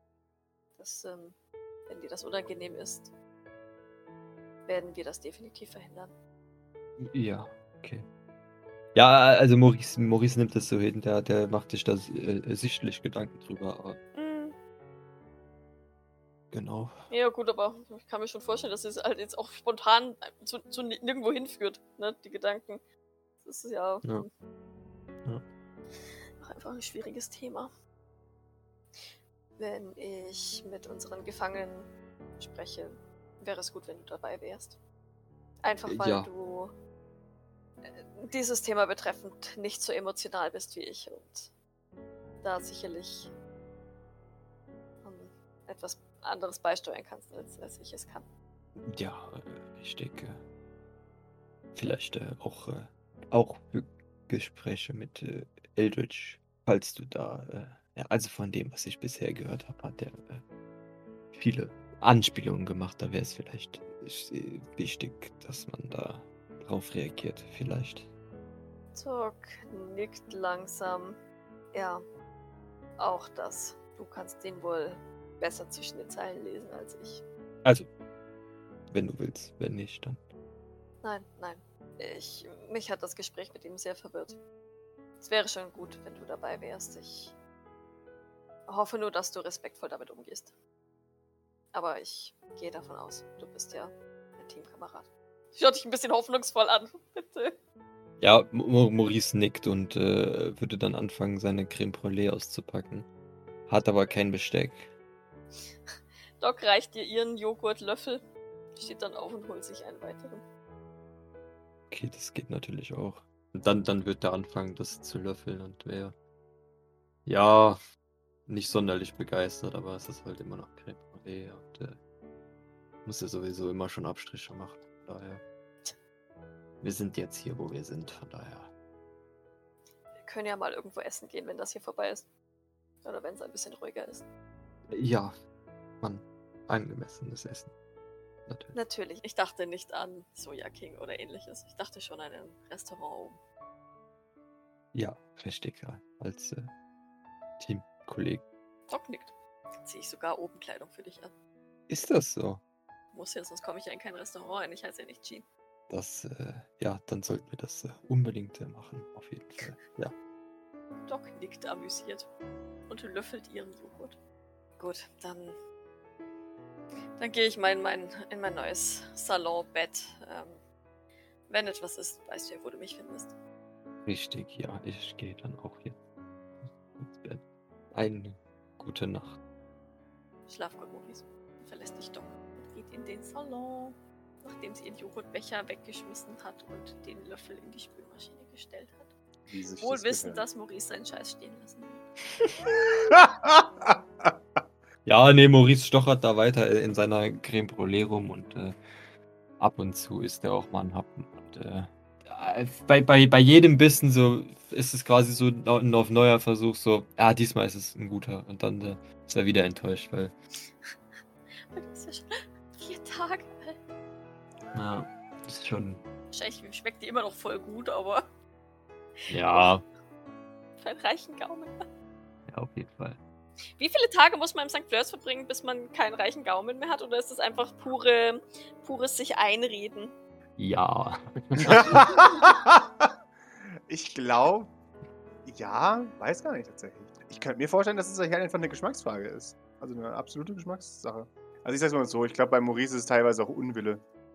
Das, ähm, wenn dir das unangenehm ist, werden wir das definitiv verhindern. Ja, okay. Ja, also Maurice, Maurice nimmt das so hin, der, der macht sich da äh, sichtlich Gedanken drüber, aber genau. Ja, gut, aber ich kann mir schon vorstellen, dass es halt jetzt auch spontan zu, zu ni- nirgendwo hinführt, ne, die Gedanken. Das ist ja, Ja. hm, Ja. auch einfach ein schwieriges Thema. Wenn ich mit unseren Gefangenen spreche, wäre es gut, wenn du dabei wärst. Einfach Äh, weil ja. du äh, dieses Thema betreffend nicht so emotional bist wie ich und da sicherlich ähm, etwas anderes beisteuern kannst, als, als ich es kann. Ja, äh, ich denke, vielleicht äh, auch, äh, auch für Gespräche mit äh, Eldritch, falls du da, äh, ja, also von dem, was ich bisher gehört habe, hat er äh, viele Anspielungen gemacht. Da wäre es vielleicht äh, wichtig, dass man da drauf reagiert, vielleicht. Zork nickt langsam. Ja, auch das. Du kannst den wohl besser zwischen den Zeilen lesen als ich. Also, wenn du willst, wenn nicht, dann. Nein, nein. Ich, mich hat das Gespräch mit ihm sehr verwirrt. Es wäre schon gut, wenn du dabei wärst. Ich hoffe nur, dass du respektvoll damit umgehst. Aber ich gehe davon aus, du bist ja ein Teamkamerad. Ich schaue dich ein bisschen hoffnungsvoll an, bitte. Ja, Mo- Mo- Maurice nickt und äh, würde dann anfangen, seine Creme Brûlée auszupacken. Hat aber kein Besteck. Doc reicht dir ihren Joghurtlöffel, steht dann auf und holt sich einen weiteren. Okay, das geht natürlich auch. Und dann, dann wird er anfangen, das zu löffeln und wäre. Ja, nicht sonderlich begeistert, aber es ist halt immer noch Creme Brûlée und äh, muss ja sowieso immer schon Abstriche machen. Von daher. Wir sind jetzt hier, wo wir sind, von daher. Wir können ja mal irgendwo essen gehen, wenn das hier vorbei ist. Oder wenn es ein bisschen ruhiger ist. Ja, man, angemessenes Essen. Natürlich. Natürlich, ich dachte nicht an Soja King oder ähnliches. Ich dachte schon an ein Restaurant oben. Ja, richtig, ja. Als äh, Teamkollege. Doc nickt. Ziehe ich sogar oben Kleidung für dich an. Ist das so? Muss ja, sonst komme ich ja in kein Restaurant ein. Ich heiße ja nicht Jean. Das, äh, ja, dann sollten wir das äh, unbedingt äh, machen, auf jeden Fall. Ja. Doc nickt amüsiert und löffelt ihren Joghurt. Gut, dann. Dann gehe ich mal in mein, in mein neues Salonbett. Ähm, wenn etwas ist, weißt du ja, wo du mich findest. Richtig, ja, ich gehe dann auch jetzt ins Bett. Eine gute Nacht. Schlaf gut, Maurice. Verlässt dich Doc und geht in den Salon, nachdem sie ihren Joghurtbecher weggeschmissen hat und den Löffel in die Spülmaschine gestellt hat. Wie sich Wohl das wissend, gehört. dass Maurice seinen Scheiß stehen lassen wird. Ja, nee, Maurice stochert da weiter äh, in seiner Creme Brûlée rum und äh, ab und zu isst er auch mal einen Happen. Und, äh, äh, bei, bei, bei jedem Bissen so ist es quasi so ein ein auf neuer Versuch, so, ah, diesmal ist es ein guter. Und dann äh, ist er wieder enttäuscht, weil, Und Das ist ja schon vier Tage alt. ja, ist schon, Wahrscheinlich schmeckt die immer noch voll gut, aber ja, kein reichen Gaumen. ja auf jeden Fall. Wie viele Tage muss man im St. Flörs verbringen, bis man keinen reichen Gaumen mehr hat? Oder ist das einfach pure, pures sich einreden? Ja. ich glaube, ja, weiß gar nicht tatsächlich. Ich könnte mir vorstellen, dass es eigentlich einfach eine Geschmacksfrage ist. Also eine absolute Geschmackssache. Also ich sag's mal so, ich glaube, bei Maurice ist es teilweise auch Unwille.